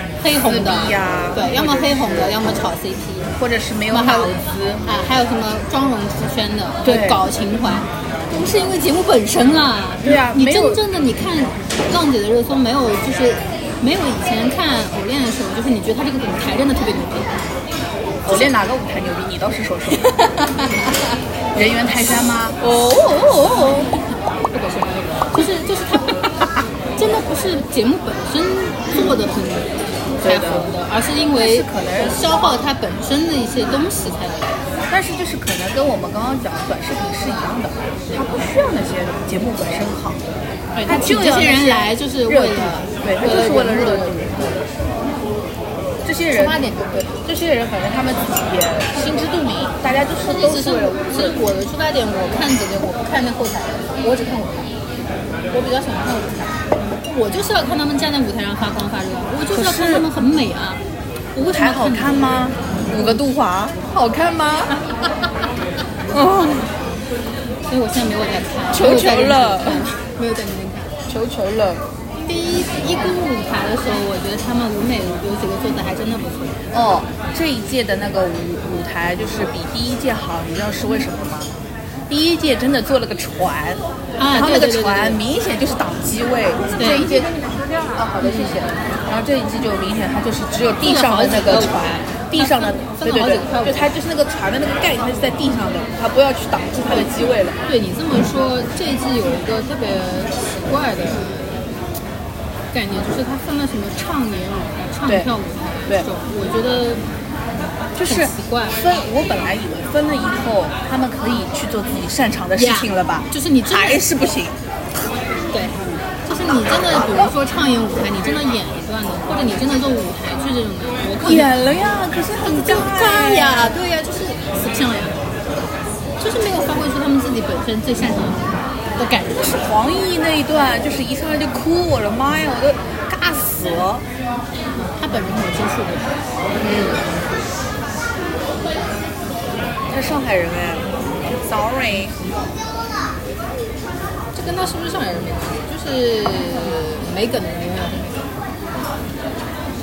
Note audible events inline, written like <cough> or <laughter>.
黑红的撕逼啊呀，对，要么黑红的，要么炒 CP。或者是没有然后还脑有子。啊，还有什么妆容出圈的，对搞情怀，都是因为节目本身啦。对啊你没有真正的你看浪姐的热搜，没有就是没有以前看偶恋的时候，就是你觉得她这个舞台真的特别牛逼。我练哪个舞台牛逼？你倒是说 <laughs> 说。人猿泰山吗？哦哦哦哦，不搞什么， <laughs> 就是就是她真的不是节目本身做的很才对的红的，而是因但为是可能消耗它本身的一些东西才红。但是就是可能跟我们刚刚讲的短视频是一样的，它不需要那些节目本身好，它他请就这要些那人来就是为热度了，对，它就是为了热度度。这些出人，发点就对了。这些人反正他们自己也心知肚明，大家就是关键都只是是为了我，其实我的出发点，我看这个，我不看那后台，我只看舞台。我比较喜欢看舞台，我就是要看他们站在舞台上发光发热，我就是要看他们很美啊。我为什么还要好看你看？吗？五个杜华好看 <laughs> 吗？哦，所以我现在没有在看，求求了没有在认真看，没有在认真看。求求了。第一一公舞台的时候，我觉得他们舞美有几个做的还真的不错。哦，这一届的那个舞舞台就是比第一届好，你知道是为什么吗？第一届真的做了个船，然啊后那个对对对船对明显就是挡机位。对这一届，哦，好的，谢谢。然后这一季就明显它就是只有地上的那做个了好几个船，地上的它对分对分了好几个块对，就它就是那个船的那个盖，它是在地上的，它不要去挡住它的机位了。对你这么说，这一季有一个特别奇怪的概念，就是它分了什么唱演舞台、唱对跳舞台对这种，我觉得就是很奇怪分，我本来以为分了以后，他们可以去做自己擅长的事情了吧 Yeah，就是你真的还是不行。对，就是你真的，比如说唱演舞台，你真的演一段的，或者你真的做舞台剧这种的，我个人演啊了呀，可是很尴尬呀，对呀，就是死不像呀，就是没有发挥出他们自己本身最擅长的感觉。黄奕那一段就是一上来就哭，我的妈呀，我都尬死了。他本人我接触过，嗯，是上海人哎，sorry，这跟他是不是上海人没关系，就是没梗的没有。